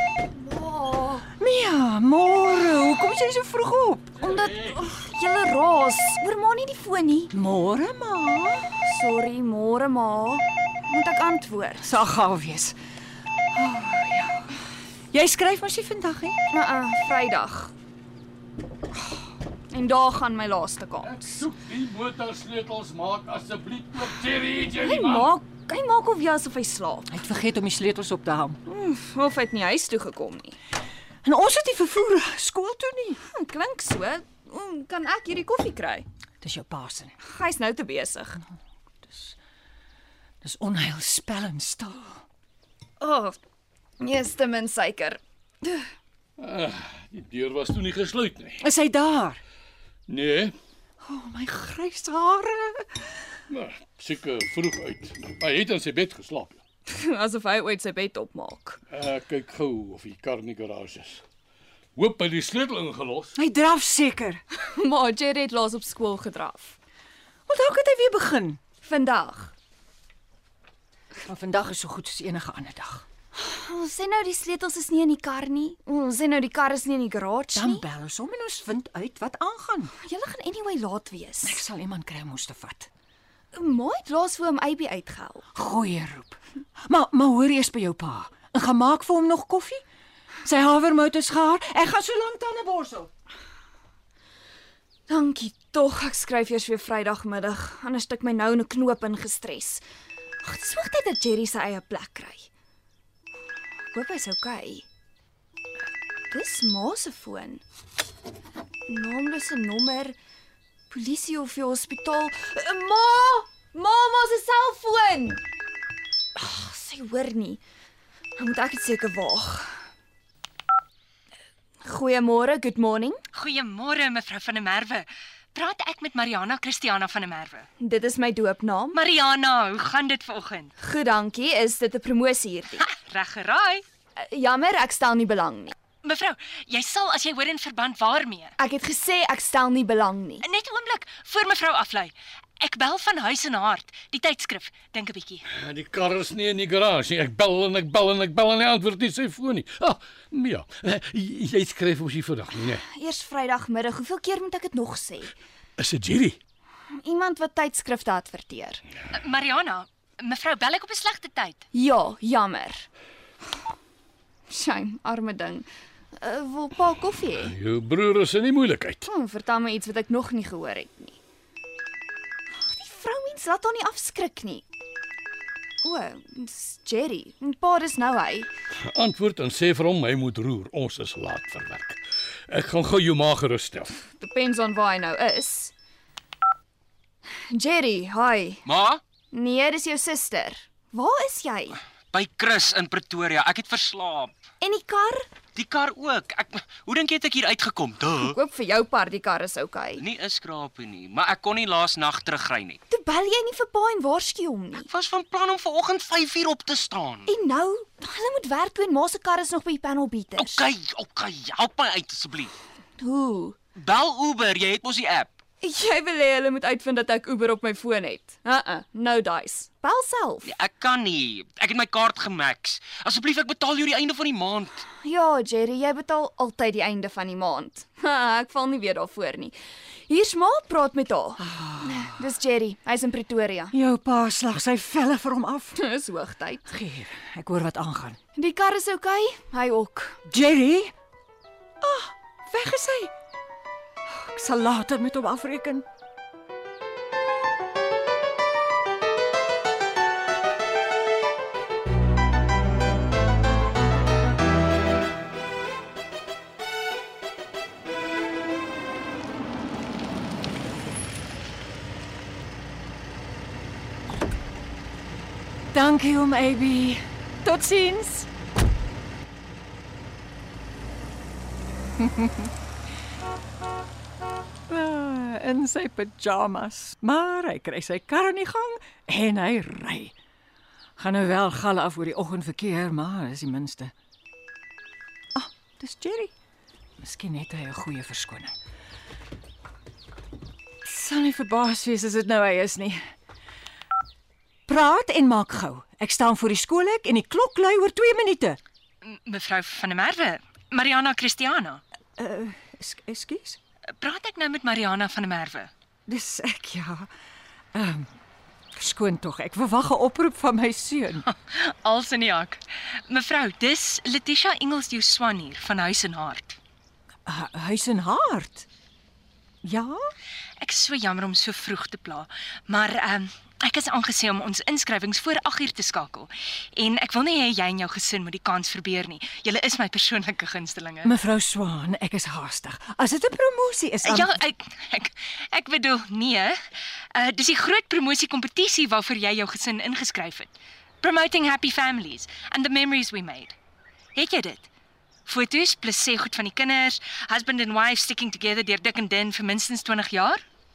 Oh, Mia, ja, môre, hoekom is jy so vroeg op? omdat oh, julle raas. Oormaak nie die foon nie. Môre, ma. Sorry, môre ma. Moet ek antwoord? Sal gaaf wees. O, oh, ja. Jy skryf mos nie vandag hè? Uh uh, Vrydag. Oh, En daar gaan my laaste kans. Soek die motor sleutels maak asseblief oop Jerry, Jerry. Hy maak, hy maak of jy asof hy slaap. Hy het vergeet om die sleutels op te hang. Of hy het nie huis toe gekom nie. En ons het nie vervoer eh, skool toe nie. Hm, klink so. Oom, kan ek hierdie koffie kry? Dis jou pa se. Hy's nou te besig. Dis onheilspellend stil. O, oh, eers te min suiker. Die deur was toe nie gesluit nie. Is hy daar? Nee, O, oh, my grys hare. maar seker vroeg uit. Hy het in sy bed geslaap. ja. Asof hy ooit sy bed opmaak. Ek kyk gou of die kar in die garage is. Hoop hy het die sleutel ingelos. Hy draf seker. Maar Jerry het laas op skool gedraf. Onthou ek het hy weer begin. Vandag. Maar vandag is so goed soos enige ander dag. Ons sê nou die sleutels is nie in die kar nie. Ons sê nou die kar is nie in die garage Dan nie. bel ons hom en ons vind uit wat aangaan. Julle gaan anyway laat wees. Ek sal iemand kry om ons te vat. Maai het laas vir hom AB uitgehelp. Goeie roep. Maar maar hoor eers by jou pa. En gaan maak vir hom nog koffie. Sy havermout is gaar. Ek gaan so lank tande borsel. Dankie tog. Ek skryf eers weer Vrydagmiddag. Anders stik my nou 'n knoop ingestres. Ag, dis hoogtyd dat Jerry sy eie plek kry. Hoop hy's okay. Dis ma se foon. Naamlose nommer. Polisie of die hospitaal. Eh, Ma! Mamma se selfoon. Ag, sy hoor nie. Dan moet ek dit seker waag. Goeiemôre, good morning. Goeiemôre mevrou van der Merwe. Praat ek met Mariana Christiana van der Merwe. Dit is my doopnaam. Mariana, hoe gaan dit vanoggend? Goed, dankie. Is dit 'n promosie hierdie? Reg geraai. Eh, Jammer, ek stel nie belang nie. Mevrou, jy sal as jy hoor in verband waarmee. Ek het gesê ek stel nie belang nie. Net 'n oomblik voor mevrou aflei. Ek bel van Huis en Hart, die tydskrif. Dink 'n bietjie. En Ah, die kar is nie in die garage nie. Ek bel en ek bel en ek bel en hy antwoord nie sy foon nie. Ah, ja. Jy jy skryf mos hier vandag nie, nee. Eers Vrydagmiddag. Hoeveel keer moet ek dit nog sê? Is dit Jerry? Iemand wat tydskrifte adverteer. Eh, Mariana, mevrou bel ek op 'n slegte tyd. Ja, jammer. Shame, arme ding. Uh, wil pa koffie hê? Jou broer is in die moeilikheid. Hmm, vertel my iets wat ek nog nie gehoor het nie. Ag, die vrouens laat haar nie afskrik nie. O, dis Jerry. Pa, dis nou hy. Antwoord en sê vir hom hy moet roer. Ons is laat vir werk. Ek gaan gou jou ma gerusstel. Depends on waar hy nou is. Jerry, hi. Ma, Nee, dis jou suster. Waar is jy? by Chris in Pretoria. Ek het verslaap. En die kar? Die kar ook. Ek Hoe dink jy het ek hier uitgekom? Duh. Koop vir jou par, die kar is okay. Nie 'n skrapie nie, maar ek kon nie laas nag terugry nie. Toe bel jy nie vir pa en waarsku hom nie. Ek was van plan om vanoggend 5uur op te staan. En nou, hulle moet werk toe en ma se kar is nog by die panel beaters. Okay, okay, help my uit asseblief. Hoe? Bel Uber, jy het mos die app. Jy wil hê hulle moet uitvind dat ek Uber op my foon het. Uh-uh, no dice. Bel self. Ek kan nie. Ek het my kaart gemax. Asseblief, ek betaal jou die einde van die maand. Ja, Jerry, jy betaal altyd die einde van die maand. Ha, ek val nie weer daarvoor nie. Hier's ma, praat met haar. Dis Jerry, hy's in Pretoria. Jou pa slag sy velle vir hom af. Dis hoogtyd. Gier, ek hoor wat aangaan. Die kar is oukei, okay, hy ook. Jerry? Ah, weg is hy. Ek sal later met hom afreken. Dankie om Abby. Totsiens. Ah, in sy pyjamas, maar hy kry sy kar in die gang en hy ry. Gaan nou wel gal af oor die oggendverkeer, maar dis die minste. Ah, dis Jerry. Miskien het hy 'n goeie verskoning. Sal nie verbaas wees as dit nou hy is nie. Praat en maak gou. Ek staan voor die skoolhek en die klok lui oor 2 minute. M- Mevrou van der Merwe, Mariana Christiana. Uh, ekskuus. Praat ek nou met Mariana van der Merwe? Dis ek ja. Ehm skoon tog. Ek verwag 'n oproep van my seun. Als in die hak. Mevrou, dis Letitia Engels jou swan hier van Huis en Hart. H- Huis en hart. Ja? Ek is so jammer om so vroeg te pla, maar ehm um, ek is aangesê om ons inskrywings voor 8uur te skakel. En ek wil nie hê jy en jou gesin moet die kans verbeur nie. Julle is my persoonlike gunstelinge. Mevrou Swaan, ek is haastig. As dit 'n promosie is, dan Ja, ek ek ek bedoel nee. Uh dis die groot promosiekompetisie waarvoor jy jou gesin ingeskryf het. Promoting happy families and the memories we made. Het jy dit? Fotos plus sê goed van die kinders, husband and wife sticking together deur dik en dun vir minstens 20 jaar?